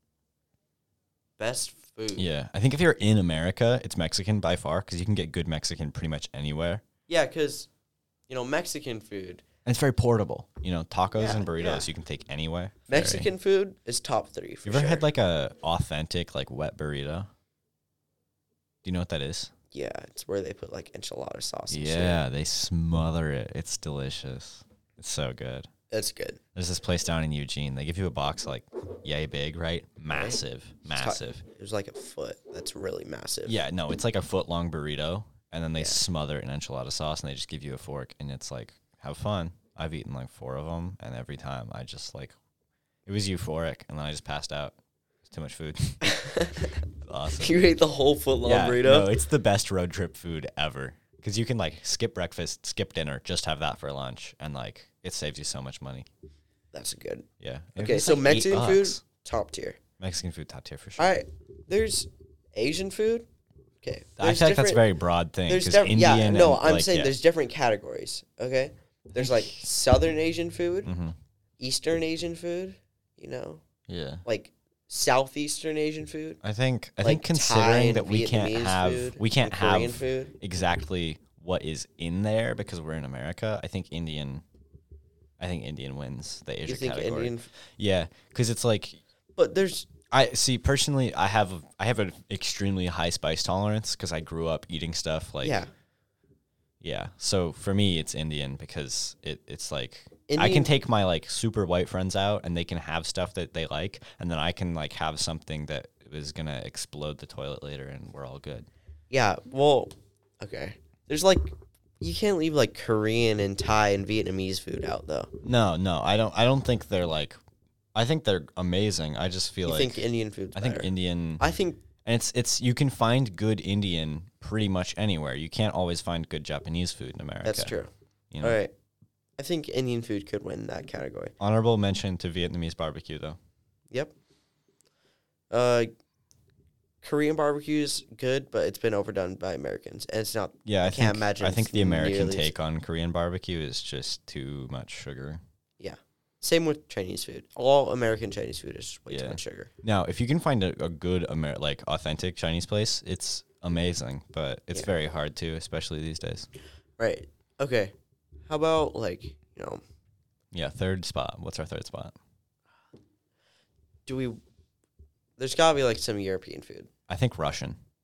Best food. Yeah, I think if you're in America, it's Mexican by far because you can get good Mexican pretty much anywhere. Yeah, cause, you know, Mexican food. And it's very portable. You know, tacos Yeah, and burritos yeah. you can take anywhere. Very- Mexican food is top three. For You ever sure. had like a authentic like wet burrito? Do you know what that is? Yeah, it's where they put like enchilada sauce. And shit. Yeah, they smother it. It's delicious. It's so good. that's good. There's this place down in Eugene. They give you a box like yay big, right? Massive, Ta- massive. It was like a foot. That's really massive. Yeah, no, it's like a foot long burrito, and then they smother it in enchilada sauce, and they just give you a fork, and it's like, have fun. I've eaten like four of them, and every time I just like, it was euphoric, and then I just passed out. It's too much food. awesome. You ate the whole foot long yeah, burrito. no, it's the best road trip food ever. because you can like skip breakfast, skip dinner, just have that for lunch, and like it saves you so much money. That's good. Yeah. It Okay, was, so like, eight Mexican food, bucks. top tier. Mexican food top tier for sure. All right, there's Asian food. Okay, I there's feel like that's a different- very broad thing. There's 'cause different. Indian Yeah, no, and, I'm like, saying yeah. there's different categories. Okay, there's like Southern Asian food, Mhm. Eastern Asian food. You know, yeah. like Southeastern Asian food. I think I like think Thai considering and that we can't Vietnamese have food we and can't Korean have food. exactly what is in there because we're in America. I think Indian, I think Indian wins the Asia You think category. Indian? f- Yeah, because it's like But there's I see personally. I have a- I have an extremely high spice tolerance because I grew up eating stuff like yeah. yeah. So for me, it's Indian because it it's like I Indian- can take my like super white friends out and they can have stuff that they like, and then I can like have something that is gonna explode the toilet later, and we're all good. Yeah, well, okay. There's like you can't leave like Korean and Thai and Vietnamese food out though. No, no, I don't. I don't think they're like. I think they're amazing. I just feel You like think Indian food's I think better. Indian. I think and it's it's you can find good Indian pretty much anywhere. You can't always find good Japanese food in America. that's true. You know? All right. I think Indian food could win that category. Honorable mention to Vietnamese barbecue though. Yep. Uh Korean barbecue's good, but it's been overdone by Americans and it's not Yeah, I, can't think, imagine I think it's the American nearly as- take on Korean barbecue is just too much sugar. same with Chinese food. All American Chinese food is way too Yeah. much sugar. Now, if you can find a, a good Amer- like authentic Chinese place, it's amazing, but it's Yeah. very hard to, especially these days. Right. Okay. How about like, you know, Yeah, third spot. What's our third spot? do we there's gotta be like some European food. I think Russian.